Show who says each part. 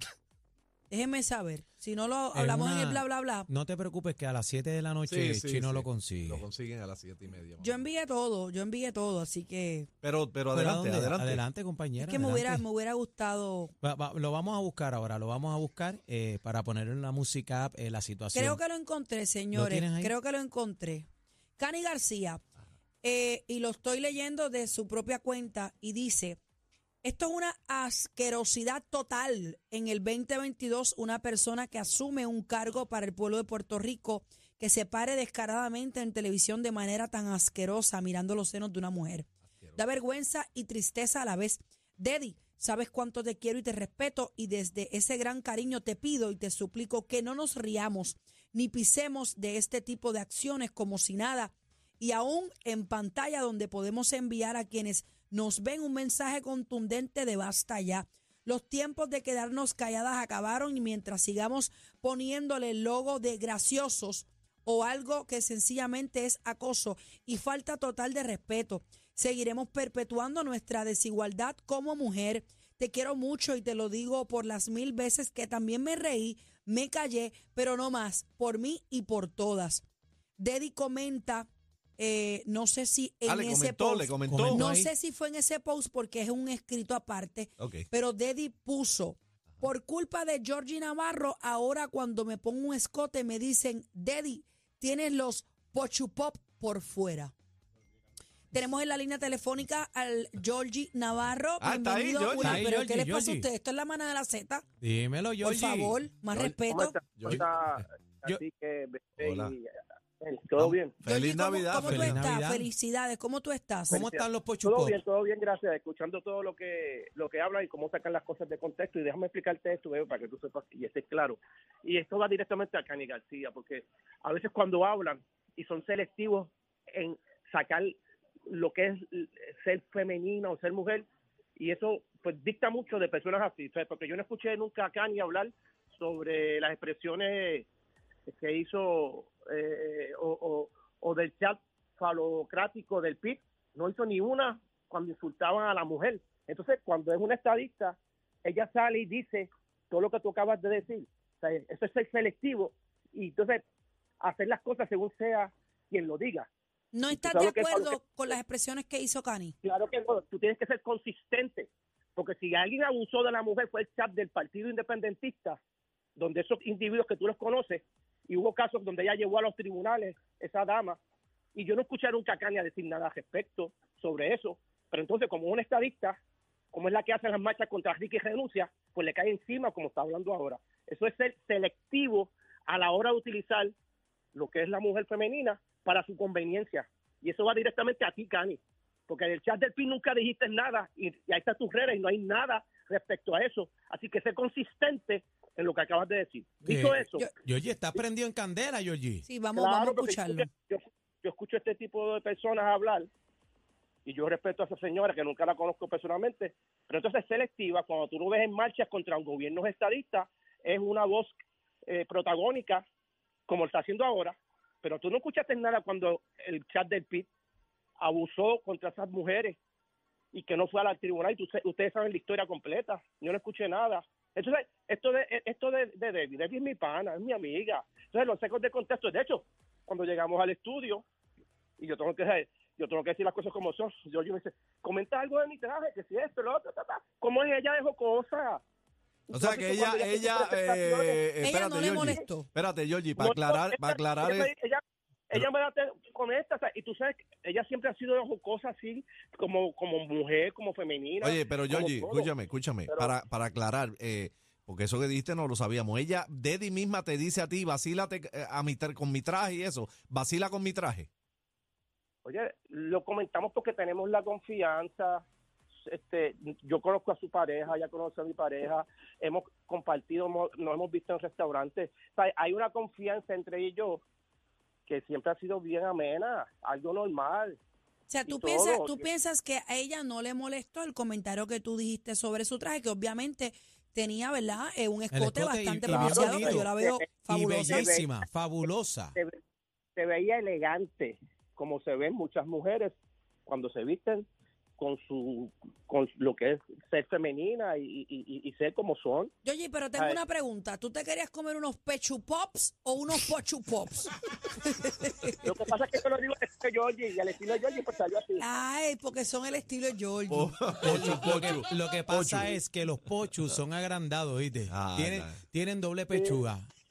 Speaker 1: Déjenme saber. Si no lo
Speaker 2: Es
Speaker 1: hablamos en el
Speaker 2: una-
Speaker 1: bla, bla, bla.
Speaker 2: No te preocupes que a las 7 de la noche
Speaker 3: Sí, sí,
Speaker 2: Chino
Speaker 3: sí.
Speaker 2: lo consigue.
Speaker 3: Lo consiguen a las siete y media. más
Speaker 1: Yo
Speaker 3: o menos.
Speaker 1: envié todo, yo envié todo, así que...
Speaker 3: Pero, pero
Speaker 2: ¿Pero a
Speaker 3: adelante,
Speaker 2: dónde?
Speaker 3: adelante.
Speaker 2: Adelante, compañera.
Speaker 1: Es que me hubiera,
Speaker 2: adelante.
Speaker 1: me hubiera gustado...
Speaker 2: Va- va- lo vamos a buscar ahora, lo vamos a buscar eh, para poner en la música app, eh, la situación.
Speaker 1: Creo que lo encontré, señores.
Speaker 2: tienes ahí?
Speaker 1: Creo que lo encontré. Cani García, eh, y lo estoy leyendo de su propia cuenta, y dice, esto es una asquerosidad total en el 2022, una persona que asume un cargo para el pueblo de Puerto Rico que se pare descaradamente en televisión de manera tan asquerosa mirando los senos de una mujer. Da vergüenza y tristeza a la vez. Dedi, sabes cuánto te quiero y te respeto y desde ese gran cariño te pido y te suplico que no nos riamos ni pisemos de este tipo de acciones como si nada y aún en pantalla donde podemos enviar a quienes nos ven un mensaje contundente de basta ya. Los tiempos de quedarnos calladas acabaron y mientras sigamos poniéndole el logo de graciosos o algo que sencillamente es acoso y falta total de respeto, seguiremos perpetuando nuestra desigualdad como mujer. Te quiero mucho y te lo digo por las mil veces que también me reí, me callé, pero no más, por mí y por todas. Dedi comenta, eh, no sé si en
Speaker 3: Ah, le
Speaker 1: ese
Speaker 3: comentó,
Speaker 1: post-
Speaker 3: le comentó.
Speaker 2: Comentó
Speaker 1: no
Speaker 2: ahí.
Speaker 1: sé si fue en ese post porque es un escrito aparte,
Speaker 3: Ok.
Speaker 1: pero Deddy puso, por culpa de Georgie Navarro, ahora cuando me pongo un escote me dicen, Deddy, tienes los pochupop por fuera. Tenemos en la línea telefónica al Georgie Navarro.
Speaker 3: Ah, está ahí,
Speaker 1: Bienvenido,
Speaker 3: Georgie.
Speaker 1: Willy.
Speaker 2: Está ahí,
Speaker 1: pero
Speaker 2: Georgie,
Speaker 1: ¿qué les pasa a
Speaker 2: Georgie.
Speaker 1: ustedes? Esto es la manada de la Z.
Speaker 2: Dímelo,
Speaker 1: Por
Speaker 2: Georgie.
Speaker 1: favor, más respeto.
Speaker 3: Yo-
Speaker 2: Yo-
Speaker 4: Así que,
Speaker 3: Hola.
Speaker 4: eh, todo bien.
Speaker 3: Feliz
Speaker 1: Georgie, ¿cómo-
Speaker 3: Navidad.
Speaker 1: ¿Cómo,
Speaker 3: feliz
Speaker 1: tú estás?
Speaker 2: Navidad.
Speaker 1: Felicidades. ¿Cómo tú estás?
Speaker 2: ¿Cómo están los
Speaker 4: Todo
Speaker 2: pochupos?
Speaker 4: bien, todo bien, gracias. Escuchando todo lo que lo que hablan y cómo sacan las cosas de contexto. Y déjame explicarte esto, bebé, para que tú sepas y estés claro. Y esto va directamente a Cani García, porque a veces cuando hablan y son selectivos en sacar lo que es l- ser femenina o ser mujer, y eso pues dicta mucho de personas así, ¿sabes? porque yo no escuché nunca a Cani hablar sobre las expresiones que hizo eh, o, o- o del chat falocrático del PIB, no hizo ni una cuando insultaban a la mujer. Entonces, cuando es una estadista, ella sale y dice todo lo que tú acabas de decir. O sea, eso es ser selectivo y entonces hacer las cosas según sea quien lo diga.
Speaker 1: ¿No estás de
Speaker 4: sabes que-
Speaker 1: acuerdo con las expresiones que hizo Cani?
Speaker 4: Claro que no, tú tienes que ser consistente, porque si alguien abusó de la mujer fue el chat del Partido Independentista, donde esos individuos que tú los conoces, y hubo casos donde ella llevó a los tribunales esa dama, y yo no escuché nunca a Kanye decir nada al respecto sobre eso, pero entonces como es una estadista, como es la que hace las marchas contra Ricky Renuncia, pues le cae encima como está hablando ahora. Eso es ser selectivo a la hora de utilizar lo que es la mujer femenina para su conveniencia. Y eso va directamente a ti, Cani porque en el chat del PIN nunca dijiste nada y, y ahí están tus redes y no hay nada respecto a eso. Así que sé consistente en lo que acabas de decir. Dicho
Speaker 2: Eh,
Speaker 4: eso,
Speaker 1: yo-
Speaker 2: Georgie, estás prendido en candela, Georgie.
Speaker 1: Sí, vamos,
Speaker 4: claro,
Speaker 1: vamos a
Speaker 4: porque yo
Speaker 1: escucharlo.
Speaker 4: escucho- Yo, yo escucho este tipo de personas hablar y yo respeto a esa señora que nunca la conozco personalmente, pero entonces selectiva, cuando tú lo ves en marchas contra un gobierno estadista, es una voz eh, protagónica, como está haciendo ahora, pero tú no escuchaste nada cuando el chat del PIT abusó contra esas mujeres y que no fue al tribunal, y tú se- ustedes saben la historia completa, yo no escuché nada. Entonces, esto de esto de, de Debbie, Debbie es mi pana, es mi amiga. Entonces, los secos de contexto, de hecho, cuando llegamos al estudio, y yo tengo que yo tengo que decir las cosas como son, yo, yo me dice, comenta algo de mi traje, que si esto, lo otro, ta, ta". ¿cómo es ella dejó cosas?
Speaker 3: O sea que
Speaker 4: Entonces,
Speaker 3: ella,
Speaker 4: cuando hace
Speaker 3: ella,
Speaker 4: sus presentaciones,
Speaker 3: eh,
Speaker 1: Ella no
Speaker 3: espérate,
Speaker 1: le
Speaker 3: Georgie.
Speaker 1: molestó.
Speaker 3: Espérate, Georgie, para
Speaker 4: no,
Speaker 3: aclarar,
Speaker 4: ella-
Speaker 3: para aclarar
Speaker 4: ella,
Speaker 3: el-
Speaker 4: me- ella, ella me da te- con esta, o sea, y tú sabes que ella siempre ha sido jocosa así, como, como mujer, como femenina.
Speaker 3: Oye, pero
Speaker 4: como
Speaker 3: Georgie,
Speaker 4: todo.
Speaker 3: escúchame, escúchame,
Speaker 4: Pero-
Speaker 3: para, para aclarar, eh, porque eso que dijiste no lo sabíamos. Ella, Deddy misma te dice a ti, vacílate eh, a mi tra- con mi traje y eso, vacila con mi traje.
Speaker 4: Oye, lo comentamos porque tenemos la confianza. Este, yo conozco a su pareja, ella conoce a mi pareja, hemos compartido, hemos- nos hemos visto en restaurantes. O sea, hay una confianza entre ella y yo que siempre ha sido bien amena, algo normal.
Speaker 1: O sea,
Speaker 4: y
Speaker 1: tú
Speaker 4: todo,
Speaker 1: piensas,
Speaker 4: o
Speaker 1: tú
Speaker 4: sea-
Speaker 1: piensas que a ella no le molestó el comentario que tú dijiste sobre su traje, que obviamente tenía, ¿verdad? Eh, un escote,
Speaker 2: escote y-
Speaker 1: bastante
Speaker 2: y
Speaker 4: bien
Speaker 1: pronunciado,
Speaker 4: bonito.
Speaker 1: que yo la veo
Speaker 4: Y
Speaker 2: Y
Speaker 1: fabulosa.
Speaker 2: bellísima, fabulosa.
Speaker 4: Se, ve- se veía elegante, como se ven muchas mujeres cuando se visten con su con lo que es ser femenina y, y- y- y ser como son.
Speaker 1: Oye, pero tengo
Speaker 4: Ay.
Speaker 1: una pregunta. ¿Tú te querías comer unos pechu pops o unos pochu pops?
Speaker 4: Lo que pasa es que yo lo digo es que Georgie y al estilo de Georgie pues salió así.
Speaker 1: Ay, porque son el estilo Georgie.
Speaker 2: Oh.
Speaker 3: Po- pochu,
Speaker 2: Lo que,
Speaker 3: pochu.
Speaker 2: lo que pasa
Speaker 3: Pochu.
Speaker 2: es que los pochus son agrandados, ¿viste?
Speaker 3: Ah,
Speaker 2: tienen,
Speaker 3: anda.
Speaker 2: tienen doble pechuga.